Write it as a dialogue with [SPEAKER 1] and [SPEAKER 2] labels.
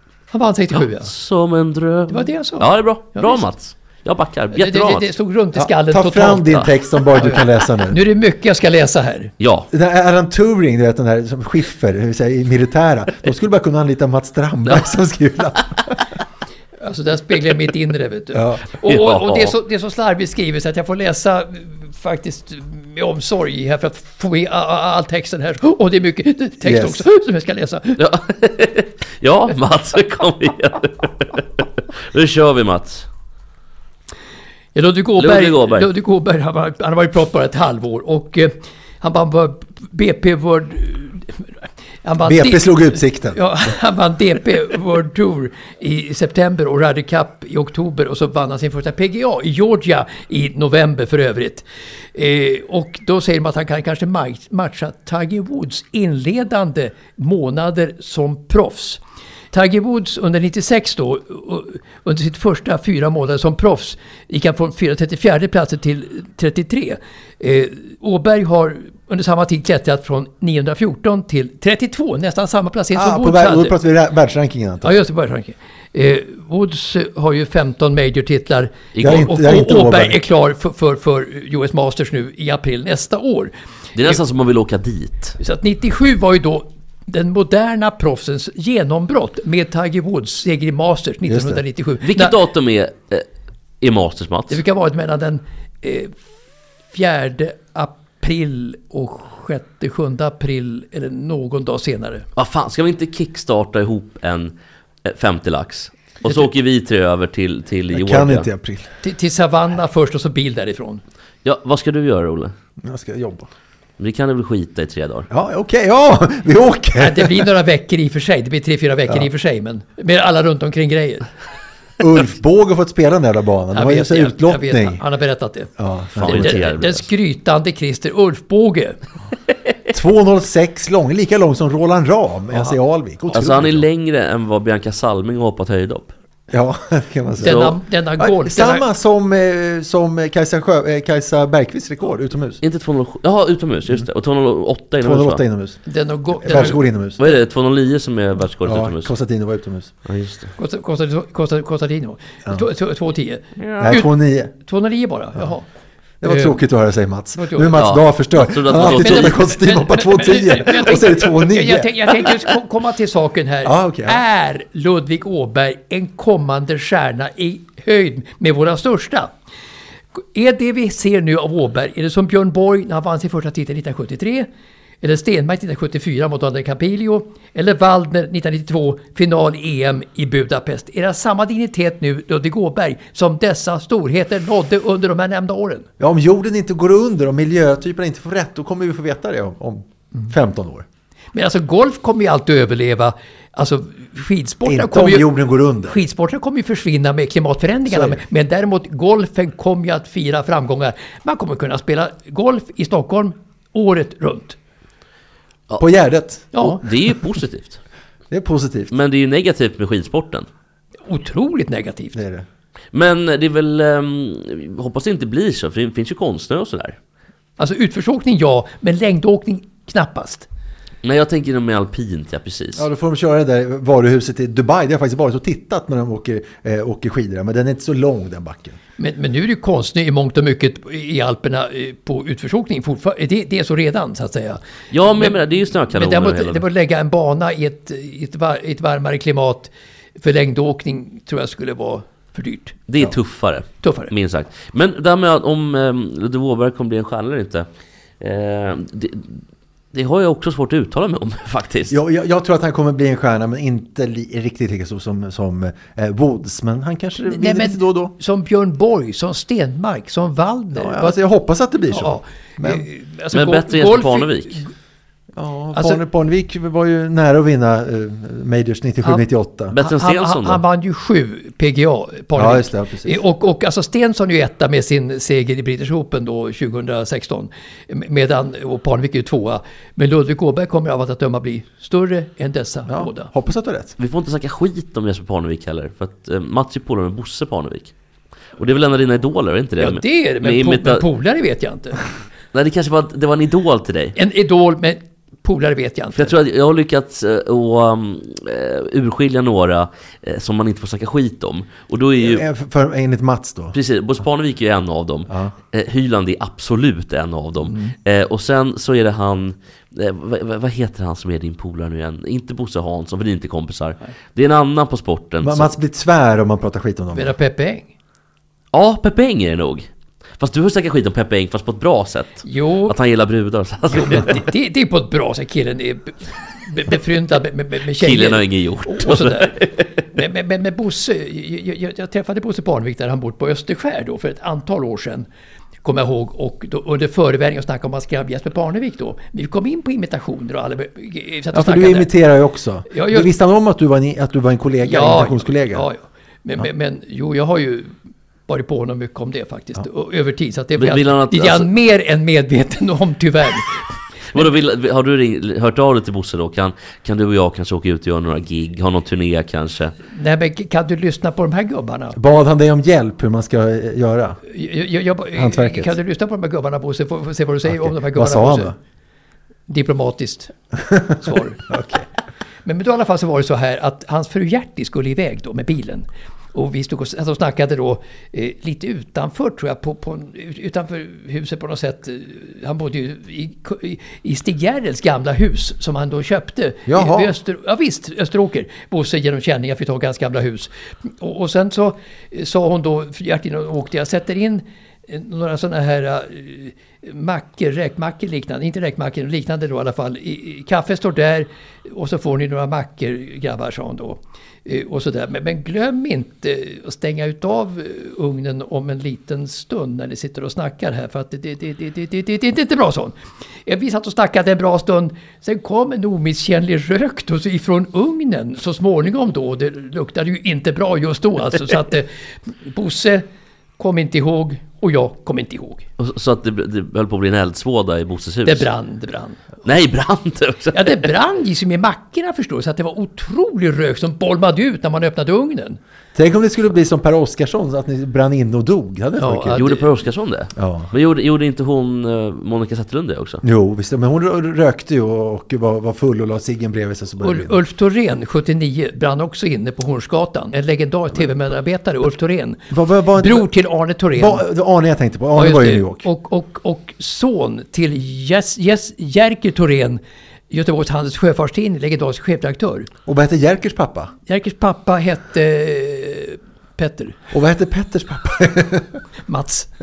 [SPEAKER 1] Han vann 67 ja.
[SPEAKER 2] Som en dröm
[SPEAKER 1] Det var det jag sa.
[SPEAKER 2] Ja det är bra,
[SPEAKER 1] Ja,
[SPEAKER 2] bra
[SPEAKER 1] visst.
[SPEAKER 2] Mats Jag backar,
[SPEAKER 1] Det,
[SPEAKER 2] jättebra
[SPEAKER 1] det, det
[SPEAKER 2] Mats
[SPEAKER 1] stod runt i
[SPEAKER 3] Ja,
[SPEAKER 1] skallen
[SPEAKER 3] ta fram
[SPEAKER 1] totalt.
[SPEAKER 3] din text som bara du kan läsa
[SPEAKER 1] Nu
[SPEAKER 3] nu.
[SPEAKER 1] är det mycket jag ska läsa här.
[SPEAKER 2] Ja,
[SPEAKER 3] Den här Alan Turing, du vet den där som skiffer, det vill säga i militära. De skulle bara kunna anlita Mats Strandberg som skula.
[SPEAKER 1] Alltså den speglar mitt inre vet du.
[SPEAKER 3] Ja.
[SPEAKER 1] Och,
[SPEAKER 2] Ja.
[SPEAKER 1] och, och det, är så, det är så slarvigt skrivet så att jag får läsa eh, faktiskt med omsorg här för att få med a- a- all texten här. Och det är mycket text
[SPEAKER 3] Yes.
[SPEAKER 1] också som jag ska läsa.
[SPEAKER 2] Ja, ja Mats, kom igen. Nu kör vi Mats.
[SPEAKER 1] Ja, Ludvig Åberg,
[SPEAKER 2] Ludvig
[SPEAKER 1] Ludvig
[SPEAKER 2] Åberg.
[SPEAKER 1] Åberg. han, var, han har varit proffs bara ett halvår och eh, han vann var BP World... Han vann
[SPEAKER 3] BP
[SPEAKER 1] D-
[SPEAKER 3] slog utsikten.
[SPEAKER 1] Ja, han vann DP World Tour i september och Ryder Cup i oktober och så vann han sin första PGA i Georgia i november för övrigt. Eh, och då säger man att han kan kanske ma- matcha Tiger Woods inledande månader som proffs. Tiger Woods under 96 då, och- under sitt första fyra månader som proffs, gick han från 4 34 platser till 33. Eh, Åberg har under samma tid klättrat från 914 till 32, nästan samma placering
[SPEAKER 3] Ah,
[SPEAKER 1] som
[SPEAKER 3] på
[SPEAKER 1] Woods
[SPEAKER 3] vär- då
[SPEAKER 1] hade.
[SPEAKER 3] pratar vi ra- världsrankingen antar
[SPEAKER 1] Ja, just det, bara tanke. Eh, Woods eh, har ju 15 major-titlar
[SPEAKER 2] Det är
[SPEAKER 1] och,
[SPEAKER 3] inte-
[SPEAKER 1] och,
[SPEAKER 3] det är inte
[SPEAKER 1] och Åberg
[SPEAKER 3] Åberg.
[SPEAKER 1] är klar för, för, för US Masters nu i april nästa år.
[SPEAKER 2] Det är nästan som man vill åka dit.
[SPEAKER 1] Så att 97 var ju då den moderna proffsens genombrott med Tiger Woods seger i Masters 1997.
[SPEAKER 2] Vilket
[SPEAKER 1] När-
[SPEAKER 2] datum är, eh, är Masters Mats?
[SPEAKER 1] Det brukar vara mellan den eh, 4 april och 6-7 april eller någon dag senare.
[SPEAKER 2] Vad Ah, fan, ska vi inte kickstarta ihop en eh, 50 lax? Och så åker vi tre över till, till
[SPEAKER 3] jag. Jag
[SPEAKER 2] Georgia.
[SPEAKER 3] kan inte i april.
[SPEAKER 1] Till, till Savannah först och så bil därifrån.
[SPEAKER 2] Ja, vad ska du göra Olle?
[SPEAKER 3] Jag ska jobba.
[SPEAKER 2] Vi kan väl skita i tre dagar?
[SPEAKER 3] Ja, okej, ja, vi
[SPEAKER 1] Nej,
[SPEAKER 3] åker!
[SPEAKER 1] Det blir några veckor i och för sig. Det blir tre, fyra veckor i och för sig. Men med alla runt omkring grejer.
[SPEAKER 3] Ulf Båge har fått spela den där jävla banan. Det var ju så
[SPEAKER 1] det, jag vet,
[SPEAKER 3] utlottning.
[SPEAKER 1] han har berättat det.
[SPEAKER 3] Ja,
[SPEAKER 2] Fan, vad
[SPEAKER 1] Den-
[SPEAKER 2] irriterad jag
[SPEAKER 1] Den,
[SPEAKER 2] blir,
[SPEAKER 1] den
[SPEAKER 2] alltså.
[SPEAKER 1] skrytande Christer Ulfbåge.
[SPEAKER 3] 2,06 lång, lika lång som Roland Ram, ens i Alvik.
[SPEAKER 2] Alltså han är
[SPEAKER 3] Otroligt.
[SPEAKER 2] längre än vad Bianca Salming har hoppat höjdhopp.
[SPEAKER 3] Ja, det kan man säga.
[SPEAKER 1] Denna, denna
[SPEAKER 3] Ja,
[SPEAKER 1] golf...
[SPEAKER 3] Samma
[SPEAKER 1] Denna,
[SPEAKER 3] som, eh, som Kajsa, Sjö, eh, Kajsa Bergqvists rekord utomhus.
[SPEAKER 2] Inte 207, jaha utomhus, just det. Och 208 inomhus
[SPEAKER 3] 208
[SPEAKER 2] va?
[SPEAKER 3] inomhus.
[SPEAKER 1] denna, go- denna,
[SPEAKER 3] Världsrekord inomhus.
[SPEAKER 2] Vad är det, 209 som är världsrekordet
[SPEAKER 3] Ja,
[SPEAKER 2] utomhus?
[SPEAKER 3] Konstantin var utomhus.
[SPEAKER 2] Ja, just det.
[SPEAKER 1] Costa- Costa- Costa- Costadino. Två- två- 210.
[SPEAKER 3] Nej, 2,9.
[SPEAKER 1] 209 bara, jaha.
[SPEAKER 3] Det var
[SPEAKER 1] Eh,
[SPEAKER 3] tråkigt att höra sig Mats.
[SPEAKER 1] det var
[SPEAKER 3] Nu är Mats
[SPEAKER 2] Ja.
[SPEAKER 3] Dahl förstörd.
[SPEAKER 2] Jag
[SPEAKER 3] Han
[SPEAKER 2] trodde att
[SPEAKER 3] har
[SPEAKER 2] det var
[SPEAKER 3] alltid trott att
[SPEAKER 2] 2,10.
[SPEAKER 3] Konstantin hoppar 2,10 och så är det
[SPEAKER 1] Jag,
[SPEAKER 3] 2,9.
[SPEAKER 1] tänk, jag tänkte just ko- komma till saken här.
[SPEAKER 3] Ja, okej, ja.
[SPEAKER 1] Är Ludvig Åberg en kommande stjärna i höjd med våra största? Är det vi ser nu av Åberg, är det som Björn Borg när han vann sin första titel 1973? Eller Stenmark 1974 mot Daniel Capilio? Eller Waldner 1992, final i EM i Budapest? Är det samma dignitet nu, Ludvig Åberg, som dessa storheter nådde under de här nämnda åren?
[SPEAKER 3] Ja, om jorden inte går under, om miljötyperna inte får rätt, då kommer vi få veta det om, om
[SPEAKER 1] Mm.
[SPEAKER 3] 15 år.
[SPEAKER 1] Men alltså golf kommer ju alltid överleva. Alltså skidsporten
[SPEAKER 3] Inte
[SPEAKER 1] kommer
[SPEAKER 3] om
[SPEAKER 1] ju...
[SPEAKER 3] jorden går under.
[SPEAKER 1] Skidsporten kommer ju försvinna med
[SPEAKER 3] Så
[SPEAKER 1] klimatförändringarna.
[SPEAKER 3] är det.
[SPEAKER 1] Men, men däremot golfen kommer ju att fira framgångar. Man kommer kunna spela golf i Stockholm året runt.
[SPEAKER 3] På Gärdet.
[SPEAKER 1] Ja,
[SPEAKER 2] Det är ju positivt.
[SPEAKER 3] Det är positivt.
[SPEAKER 2] Men det är ju negativt med skidsporten.
[SPEAKER 1] otroligt negativt.
[SPEAKER 3] Det är det.
[SPEAKER 2] Men det är väl, ehm, hoppas det inte blir så, för det finns ju konstnärer och sådär.
[SPEAKER 1] Alltså utförsåkning ja, men längdåkning knappast.
[SPEAKER 2] Nej, jag tänker med alpint, ja precis.
[SPEAKER 3] Ja, då får de köra det där varuhuset i Dubai. Det har jag faktiskt varit och tittat när de åker, eh, åker skidor. där. Men den är inte så lång den backen.
[SPEAKER 1] Men, men nu är det ju konstnär i mångt och mycket i Alperna eh, på utförsåkning. fortfar- Det, det är så redan så att säga.
[SPEAKER 2] Ja, men jag menar, det är ju snökanoner
[SPEAKER 1] Men
[SPEAKER 2] och
[SPEAKER 1] däremot,
[SPEAKER 2] hela
[SPEAKER 1] det
[SPEAKER 2] den.
[SPEAKER 1] att lägga en bana i ett, i, ett var, i ett varmare klimat för längdåkning tror jag skulle vara för dyrt.
[SPEAKER 2] Det är tuffare,
[SPEAKER 1] Tuffare.
[SPEAKER 2] minst sagt. ehm, Men ehm, det här med att om um, Ludde Åberg kommer bli en stjärna eller inte. eh, det, Det har jag också svårt att uttala mig om faktiskt.
[SPEAKER 3] Jag, jag, jag tror att han kommer bli en stjärna, men inte li, riktigt lika stor som, som eh, Woods. Men han kanske vinner
[SPEAKER 1] Nej, men-
[SPEAKER 3] lite då och då.
[SPEAKER 1] Som Björn Borg, som Stenmark, som Waldner.
[SPEAKER 3] Ja,
[SPEAKER 1] Vad-
[SPEAKER 3] alltså, jag hoppas att det blir så.
[SPEAKER 1] Ja.
[SPEAKER 3] Men
[SPEAKER 1] Eh, alltså,
[SPEAKER 2] Men
[SPEAKER 1] go-
[SPEAKER 2] bättre Jesper
[SPEAKER 1] golf-
[SPEAKER 2] Parnevik.
[SPEAKER 3] ja,
[SPEAKER 1] Alltså-
[SPEAKER 3] Parne- Parnevik var ju nära att vinna eh, Majors 97-98.
[SPEAKER 2] Bättre än
[SPEAKER 1] Han, han,
[SPEAKER 2] Stensson då?
[SPEAKER 1] han vann ju sju PGA, Parnevik.
[SPEAKER 3] Ja, just det, ja, precis.
[SPEAKER 1] Eh, Och, och alltså Stensson är ju etta med sin seger i British Open då 2016. M- Medan, och Parnevik är ju tvåa. Men Ludvig Åberg kommer av allt att döma bli större än dessa
[SPEAKER 3] Ja,
[SPEAKER 1] båda.
[SPEAKER 3] hoppas att du har rätt.
[SPEAKER 2] Vi får inte snacka skit om Jesper Parnevik heller, för att eh, Mats är polare med Bosse Parnevik. Och det är väl en av dina idoler, är det inte det?
[SPEAKER 1] Ja, det är det. Men, po-
[SPEAKER 2] imita-
[SPEAKER 1] men polare vet jag inte.
[SPEAKER 2] Nej, det kanske var, det var en idol till dig.
[SPEAKER 1] En idol, men polare vet jag inte.
[SPEAKER 2] För jag tror att jag har lyckats eh, att um, eh, urskilja några eh, som man inte får snacka skit om. Och då är ju,
[SPEAKER 3] Eh, För, för, enligt Mats då.
[SPEAKER 2] precis, Bosse Parnevik är ju en av dem.
[SPEAKER 3] Ja.
[SPEAKER 2] Eh, Hyland är absolut en av dem. Eh, och sen så är det han, eh, vad, vad vad heter han som är din polare nu igen? Inte Bosse Hansson, för ni är inte kompisar. Det är en annan på sporten.
[SPEAKER 3] Ma-
[SPEAKER 2] som-
[SPEAKER 3] Mats blir tvär om man pratar skit om dem.
[SPEAKER 1] Menar Peppe Eng?
[SPEAKER 2] Ja, Peppe Eng är det nog. Fast du har snackat skit om Peppe Eng, fast på ett bra sätt.
[SPEAKER 1] Jo,
[SPEAKER 2] Att han gillar brudar. Så alltså,
[SPEAKER 1] men det, det, det är på ett bra sätt. Killen är be- be- befryntad med, med, med tjejer.
[SPEAKER 2] killen har inget gjort.
[SPEAKER 1] och, och sådär. Men, men, men, men Bosse, jag, jag, jag träffade Bosse Parnevik där han bott på Österskär då för ett antal år sedan. Kommer jag ihåg. Och då, under förevändningen snackade om att skrev Jesper Parnevik då. Vi kom in på imitationer och alla... vi satt och
[SPEAKER 3] Ja, för du
[SPEAKER 1] snackade.
[SPEAKER 3] imiterar ju också.
[SPEAKER 1] Ja, jag-
[SPEAKER 3] Visste han om att du var en, att du var en kollega, en imitationskollega?
[SPEAKER 1] Ja, ja. Men, men, men jo, jag har ju varit på honom mycket om det faktiskt. Och, över tid. Så att det,
[SPEAKER 2] Vill-
[SPEAKER 1] blir
[SPEAKER 2] vill han
[SPEAKER 1] han,
[SPEAKER 2] att-
[SPEAKER 1] det är han
[SPEAKER 2] alltså-
[SPEAKER 1] mer än medveten om tyvärr.
[SPEAKER 2] Vadå, vill, har du ring, hört av dig till Bosse då? Kan, kan du och jag kanske åka ut och göra några gig? Ha någon turné kanske?
[SPEAKER 1] Nej, men kan du lyssna på de här gubbarna?
[SPEAKER 3] Bad han dig om hjälp hur man ska eh, göra?
[SPEAKER 1] Jag, jag, jag,
[SPEAKER 3] Hantverket.
[SPEAKER 1] kan du lyssna på de här gubbarna Bosse? Får, får se vad du säger om de här gubbarna
[SPEAKER 3] Vad sa han
[SPEAKER 1] Bosse?
[SPEAKER 3] då?
[SPEAKER 1] Diplomatiskt svar. Men, men då i alla fall så var det så här att hans fru Gerti skulle iväg då med bilen. Och vi stod och alltså, snackade då eh, lite utanför tror jag, på, på, en- ut- utanför huset på något sätt. Eh, Han bodde ju i, i, i Stig Gerrels gamla hus som han då köpte.
[SPEAKER 3] Jaha.
[SPEAKER 1] I, vid Öster, ja visst, Österåker. Bosse genom känningar fick tag i hans gamla hus. Och, och sen så eh, sa hon då, Gertin och åkte, jag sätter in eh, några sådana här eh, mackor, räkmackor liknande, inte räkmackor, liknande då i alla fall. I, i, kaffe står där och så får ni några mackor grabbar, sa hon då. Eh, Och så där. Men, men glöm inte att stänga utav eh, ugnen om en liten stund när ni sitter och snackar här för att det, det, det, det, det, det, det, det är inte bra sånt. Eh, Vi satt och snackade en bra stund. Sen kom en omisskännlig rök då, så ifrån ugnen så småningom då. Det luktade ju inte bra just då alltså. Så att eh, Bosse kom inte ihåg och jag kom inte ihåg.
[SPEAKER 2] Och, så- så att det, det höll på att bli en eldsvåda i Bosses hus?
[SPEAKER 1] Det brann, det brann.
[SPEAKER 2] Nej, brann det också?
[SPEAKER 1] Ja, det brann ju som i mackorna förstår du. Så att det var otrolig rök som bolmade ut när man öppnade ugnen.
[SPEAKER 3] Tänk om det skulle bli som Per Oscarsson, så att ni brann in och dog. Det hade
[SPEAKER 1] Ja,
[SPEAKER 3] varit kul.
[SPEAKER 1] att-
[SPEAKER 2] Gjorde Per Oscarsson det?
[SPEAKER 3] Ja.
[SPEAKER 2] Men gjorde, gjorde inte hon eh, Monica Zetterlund det också?
[SPEAKER 3] Jo, visst. Men hon rö- rökte ju och var, var full och la ciggen bredvid sig. Så började det
[SPEAKER 1] Ul-
[SPEAKER 3] brinna.
[SPEAKER 1] Ulf Thorén, 79, brann också inne på Hornsgatan. En legendar tv-medarbetare, Ulf Thorén.
[SPEAKER 3] Vad- vad- vad-
[SPEAKER 1] Bror till Arne Thorén.
[SPEAKER 3] Vad- det var Arne jag tänkte på.
[SPEAKER 1] Ja,
[SPEAKER 3] Arne
[SPEAKER 1] just
[SPEAKER 3] var ju i
[SPEAKER 1] det.
[SPEAKER 3] New York.
[SPEAKER 1] Och, och, och son till Jes, Jes, Jerker Thorén, Göteborgs Handels Sjöfartstidning, legendarisk chefredaktör.
[SPEAKER 3] Och vad hette Jerkers pappa?
[SPEAKER 1] Jerkers pappa hette eh, Petter,
[SPEAKER 3] Och vad hette Petters pappa?
[SPEAKER 1] Mats.